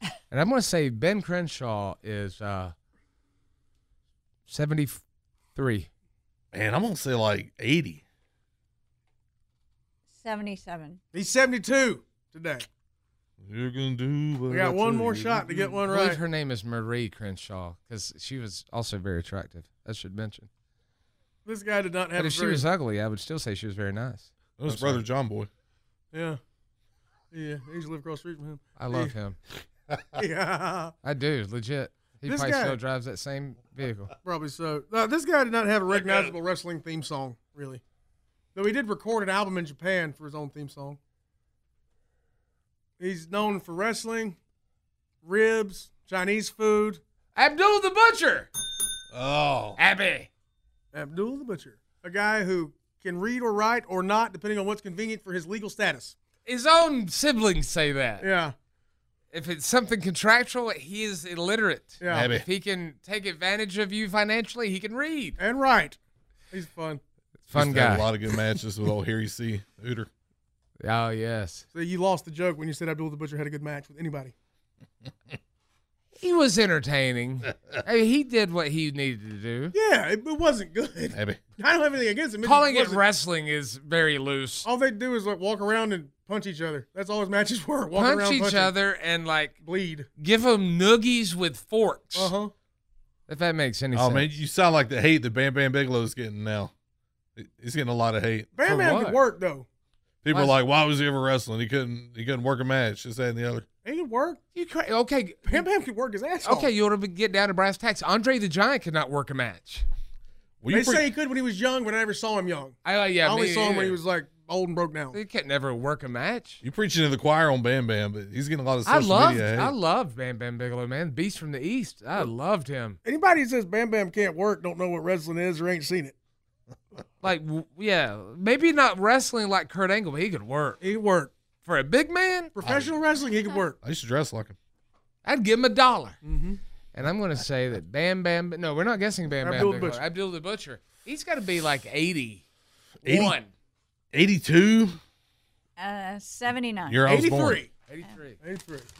And I'm going to say Ben Crenshaw is uh, 73. Man, I'm gonna say like eighty. 77. He's 72 today. You're gonna do. What We got I one tell more you shot to get one I believe right. her name is Marie Crenshaw because she was also very attractive. I should mention. This guy did not have But a if she very- was ugly, I would still say she was very nice. That was I'm sorry. brother John Boy. Yeah. Yeah. He used to live across the street from him. I love Yeah. him. yeah. I do, legit. He This probably guy- still drives that same vehicle. Probably so. Uh, this guy did not have a recognizable wrestling theme song, really. Though he did record an album in Japan for his own theme song. He's known for wrestling, ribs, Chinese food. Abdul the Butcher. Oh. Abby. Abdul the Butcher. A guy who can read or write or not, depending on what's convenient for his legal status. His own siblings say that. Yeah. If it's something contractual, he is illiterate. Yeah. Abby. If he can take advantage of you financially, he can read. And write. He's fun. Fun Used to have guy. A lot of good matches with old Harry C. Hooter. Oh yes. So you lost the joke when you said Abdul the Butcher had a good match with anybody. He was entertaining. I mean, he did what he needed to do. Yeah, it, it wasn't good. Abby. I don't have anything against him. just Calling it wrestling is very loose. All they do is like walk around and punch each other. That's all his matches were. Walk Punch around, each punching. other and like bleed. give them noogies with forks. Uh huh. If that makes any Oh sense. Oh man, you sound like the hate that Bam Bam Bigelow's getting now. He's getting a lot of hate. Bam Bam could work though. People are like, "Why was he ever wrestling? He couldn't. He couldn't work a match. This, that, and the other." He could work. You cra- okay? Bam Bam could work his ass off. Okay, you want to get down to brass tacks. Andre the Giant could not work a match. they say he could when he was young, but I never saw him young. I, uh, yeah, I only me saw him when he was like old and broke down. He can't never work a match. You preaching to the choir on Bam Bam, but he's getting a lot of I social loved, media hate. I loved Bam Bam Bigelow, man. Beast from the East. I loved him. Anybody who says Bam Bam can't work don't know what wrestling is or ain't seen it. Like, w- yeah, maybe not wrestling like Kurt Angle, but he could work. He could work. For a big man, Professional wrestling, he could work. I used to dress like him. I'd give him a dollar. Mm-hmm. And I'm going to say that Bam Bam. No, we're not guessing Bam Bam Abdul the Bigelow. Butcher. Abdul the Butcher. He's got to be like 80. 80? 82. Uh, 79. You're was born. 83. 83. 83.